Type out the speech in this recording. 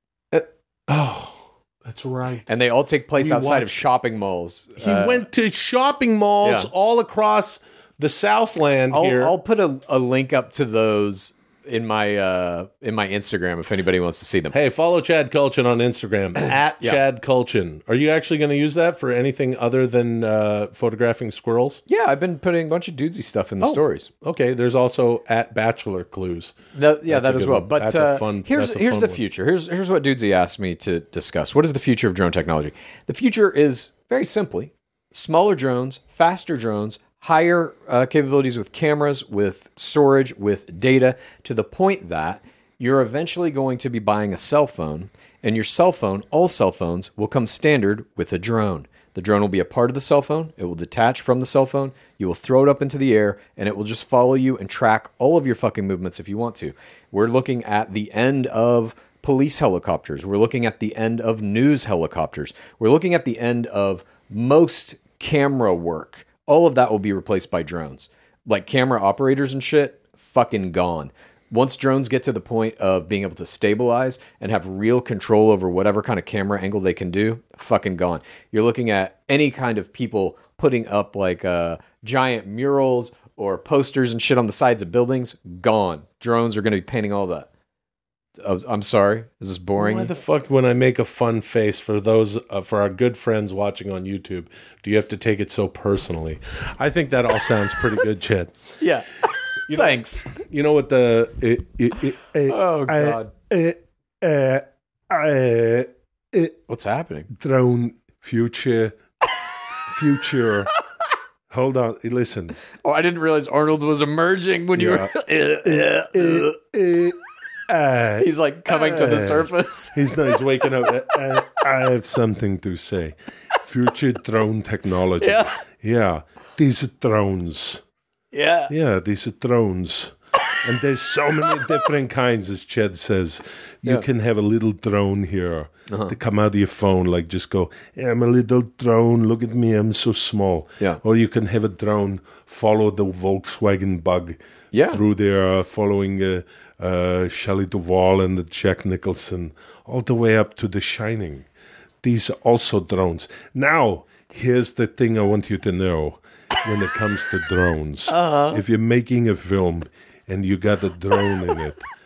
oh that's right And they all take place We outside of shopping malls. he Uh, went to shopping malls yeah. all across the southland here I'll, I'll put a, a link up to those in my uh, in my Instagram if anybody wants to see them. hey follow chad Kultgen on instagram at Yeah. chad Kultgen are you actually going to use that for anything other than uh, photographing squirrels Yeah, I've been putting a bunch of dudesy stuff in the Oh. stories. okay there's also at bachelor clues The- yeah, That's that as well. one. But That's a uh, fun- here's a here's fun the one. future. Here's here's what Dudesy asked me to discuss. What is the future of drone technology? The future is very simply smaller drones, faster drones, higher uh, capabilities with cameras, with storage, with data, to the point that you're eventually going to be buying a cell phone, and your cell phone, all cell phones, will come standard with a drone. The drone will be a part of the cell phone. It will detach from the cell phone. You will throw it up into the air and it will just follow you and track all of your fucking movements if you want to. We're looking at the end of police helicopters. We're looking at the end of news helicopters. We're looking at the end of most camera work. All of that will be replaced by drones. Like camera operators and shit, fucking gone. Once drones get to the point of being able to stabilize and have real control over whatever kind of camera angle they can do, fucking gone. You're looking at any kind of people putting up like uh, giant murals or posters and shit on the sides of buildings, gone. Drones are going to be painting all that. I'm sorry. Is this boring? Why the fuck, when I make a fun face for those uh, for our good friends watching on YouTube, do you have to take it so personally? I think that all sounds pretty good, Chad. yeah. Thanks. You know what the it, it, it, Oh, God. uh, uh, What's happening? drone future future. Hold on, listen. Oh, I didn't realize Arnold was emerging when you were. Uh, uh, uh, He's like coming to the Uh, surface. He's not. He's waking up. Uh, uh, I have something to say. Future drone technology. Yeah. Yeah. These are drones. Yeah. Yeah, these are drones. And there's so many different kinds, as Chad says. You Yeah. can have a little drone here to come out of your phone, like just go, "Hey, I'm a little drone. Look at me, I'm so small. Yeah. Or you can have a drone follow the Volkswagen bug Yeah. through there, uh, following uh, uh, Shelley Duvall and the Jack Nicholson, all the way up to The Shining. These are also drones. Now, here's the thing I want you to know when it comes to drones. If you're making a film and you got a drone in it